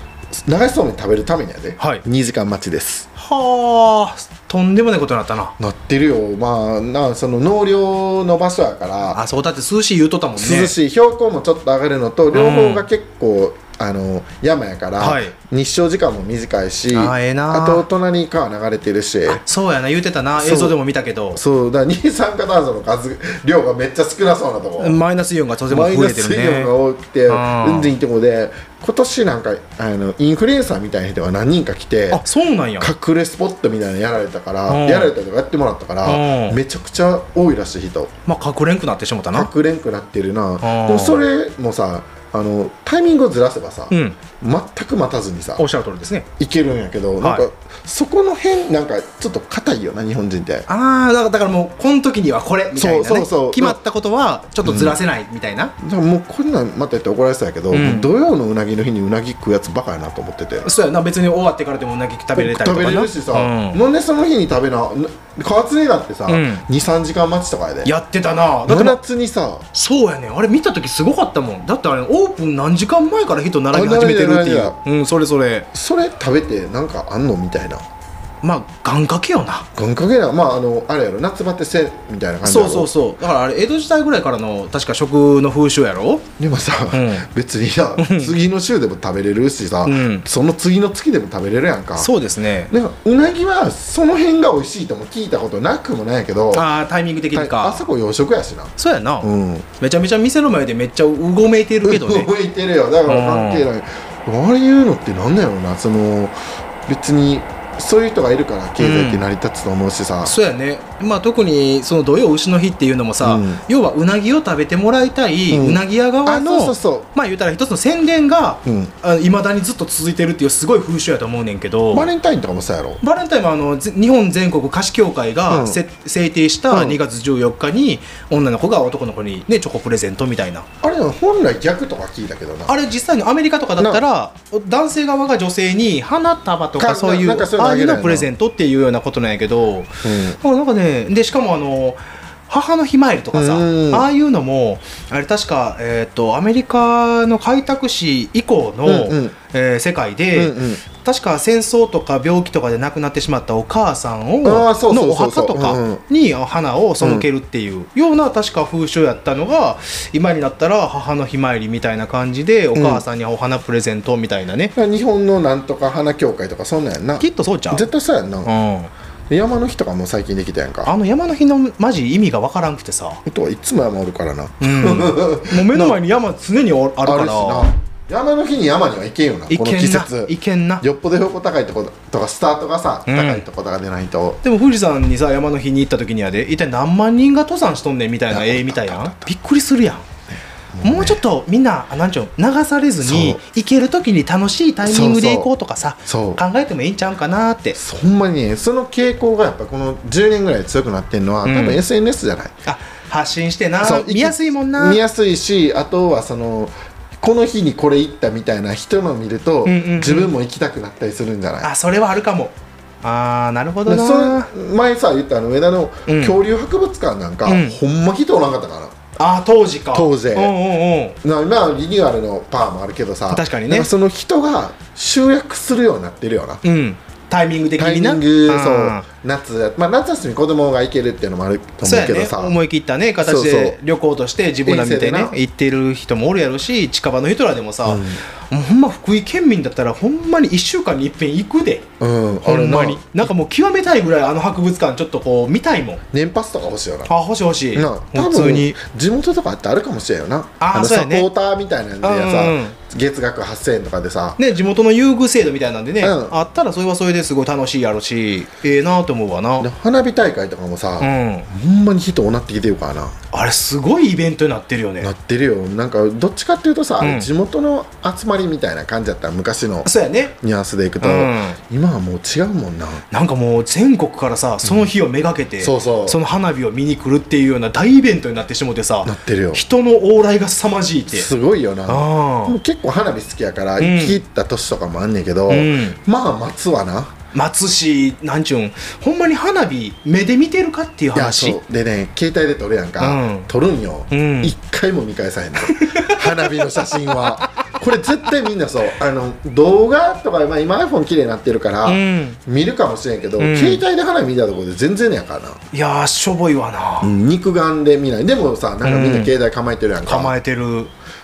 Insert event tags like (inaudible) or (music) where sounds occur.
流しそうめん食べるためにやで、はい2時間待ちですはあとんでもないことになったななってるよまあなその納涼の場所やからあそうだって涼しい言うとったもんね涼しい標高もちょっと上がるのと両方が結構、あの山やから、はい日照時間も短いしあええなあと隣に川流れてるしそうやな言うてたなそう映像でも見たけどそうだから二酸化炭素の数量がめっちゃ少なそうなとこマイナスイオンがとてもマイ増ナえてスる水ね量が多くてあーうんずんいいとこで今年なんかあのインフルエンサーみたいな人が何人か来てあそうなんや隠れスポットみたいなのやられたからうんやられたとかやってもらったからうんめちゃくちゃ多いらしい人まあ隠れんくなってしもたな隠れんくなってるなーでもそれもさあのタイミングをずらせばさ、うん全く待たずにさおっしゃる通りですねいけるんやけど、なんはかいそこの辺なんかちょっと硬いよな日本人ってああだからだからもうこの時にはこれみたいなねそうそうそう決まったことはちょっとずらせないみたいな、だからもうこんなんまた言って怒られてたんやけど、うん土曜のうなぎの日にうなぎ食うやつバカやなと思っててそうやな別に終わってからでもうなぎ食べれたりと食かべなれるしさ、うんなんでその日に食べなな河津根だってさ、うん23時間待ちとかやでやってたなだっ真てもう夏にさそうやねんあれ見た時すごかったもんだってあれオープン何時間前から人並び始めてるってあ並んでいるう並うんそれそれそれ食べてなんかあんのみたいなまあ願掛けよな願掛けなまああのあれやろ夏バテせんみたいな感じやそろうそうそうだからあれ江戸時代ぐらいからの確か食の風習やろでもさ、うん別にさ次の週でも食べれるしさ、うんその次の月でも食べれるやんかそうですねなんかうなぎはその辺が美味しいとも聞いたことなくもないけどああタイミング的にたあかそこ洋食やしなそうやな、うんめちゃめちゃ店の前でめっちゃうごめいてるけどね (laughs) 動いてるよだから関係ない、ああいうのってなんだろうなその別にそういう人がいるから経済って成り立つと思うしさ、そうやね、まあ、特にその土曜牛の日っていうのもさ、うん要はうなぎを食べてもらいたい、ううんなぎ屋側あのそうそうそうまあ言うたら一つの宣伝がういんま、未だにずっと続いてるっていうすごい風習やと思うねんけどバレンタインとかもそうやろバレンタインもあのぜ日本全国菓子協会うがんせ、制定したうん2月14日に女の子が男の子に、ね、チョコプレゼントみたいなあれ本来逆とか聞いたけどなあれ実際にアメリカとかだったら男性側が女性に花束とかかそういうなんかそういうあのああいげうないののをプレゼントっていうようなことなんやけど、あなんかねでしかもあの母の日参りとかさうんああいうのもあれ確か、えー、とアメリカの開拓史以降の、うんうんえー世界うんで、うん確か戦争とか病気とかで亡くなってしまったお母さんをあーそうそうのおそうそう墓とうんうかんに花を背けるっていうような確か風習やったのが今になったら母の日参りみたいな感じでお母さんにお花プレゼントみたいなね、日本のなんとか花協会とかそんなんやんなきっとそうちゃう、絶対そうやんな、うん、山の日とかも最近できたやんかあの山の日のマジ意味がわからんくてさ、とはいつも山おるからなうん、 (laughs) もう目の前に山常におあるあかるらしな山の日に山には行けんよなこの季節いけんなよっぽど標高高いとことかスタートがさ、うん高いとことかでないとでも富士山にさ山の日に行った時にはで一体何万人が登山しとんねんみたいな絵みたいやんびっくりするやんもうちょっとみんなあなんちゅうの流されずにそう行ける時に楽しいタイミングで行こうとかさそう考えてもいいんちゃうんかなってほんまにねその傾向がやっぱこの10年ぐらい強くなってるのは、ん多分 SNS じゃないあ発信してなそう見やすいもんな見やすいしあとはそのこの日にこれ行ったみたいな人の見ると、んうんうん自分も行きたくなったりするんじゃないあそれはあるかもあーなるほどでそなれ前さ言ったあの上田のうん恐竜博物館なんか、うんほんま人おらんかったからあー当時か当時うんうんうんな今はリニューアルのパーもあるけどさ確かにねなんその人が集約するようになってるよなうん、タイミング的タイにミなングあーそう夏まあ夏休み子供が行けるっていうのもあるとそうや思うけどねさ思い切ったね形そうそうで旅行として自分ら見て遠征ねでな行ってる人もおるやろし近場の人らでもさ、もうほんま福井県民だったらほんまに1週間に一遍行くでうんほんまあれにななんかもう極めたいぐらいあの博物館ちょっとこう見たいもん年パスとか欲しいよなあ欲しい欲しいな多普通に分地元とかってあるかもしれんよなあーのそうサやポねーターみたいなのでうんうんさ月額8000円とかでさね地元の優遇制度みたいなんでね、うんあったらそれはそれですごい楽しいやろしええなと思うわなうでん花火大会とかもさあほんまに人おなってきてるからなれすごいイベントになってるよねなってるよなんかどっちかっていうとさ、うん地元の集まりみたいな感じだった昔のそうやねニュアンスでいくと、うん今はもう違うもんななんかもう全国からさその日をめがけて、そうそうの花火を見に来るっていうような大イベントになってしもてさなってるよ人の往来が凄まじいってすごいよなあもう結構花火好きやからん行き入った年とかもあんねんけど、うんまあ待つわな松市なんちゅうんほんまに花火目で見てるかっていういや話そうでね携帯で撮るやんか、うん撮るんよ、一うん回も見返さへんの花火の写真はこれ絶対みんなそうあの動画とか、まあ、今 iPhone 綺麗になってるから、うん見るかもしれんけど、ん携帯で花火見たところで全然やからな、いやーしょぼいわな、うん肉眼で見ないでもさなんかみんな携帯構えてるやんか、構えてる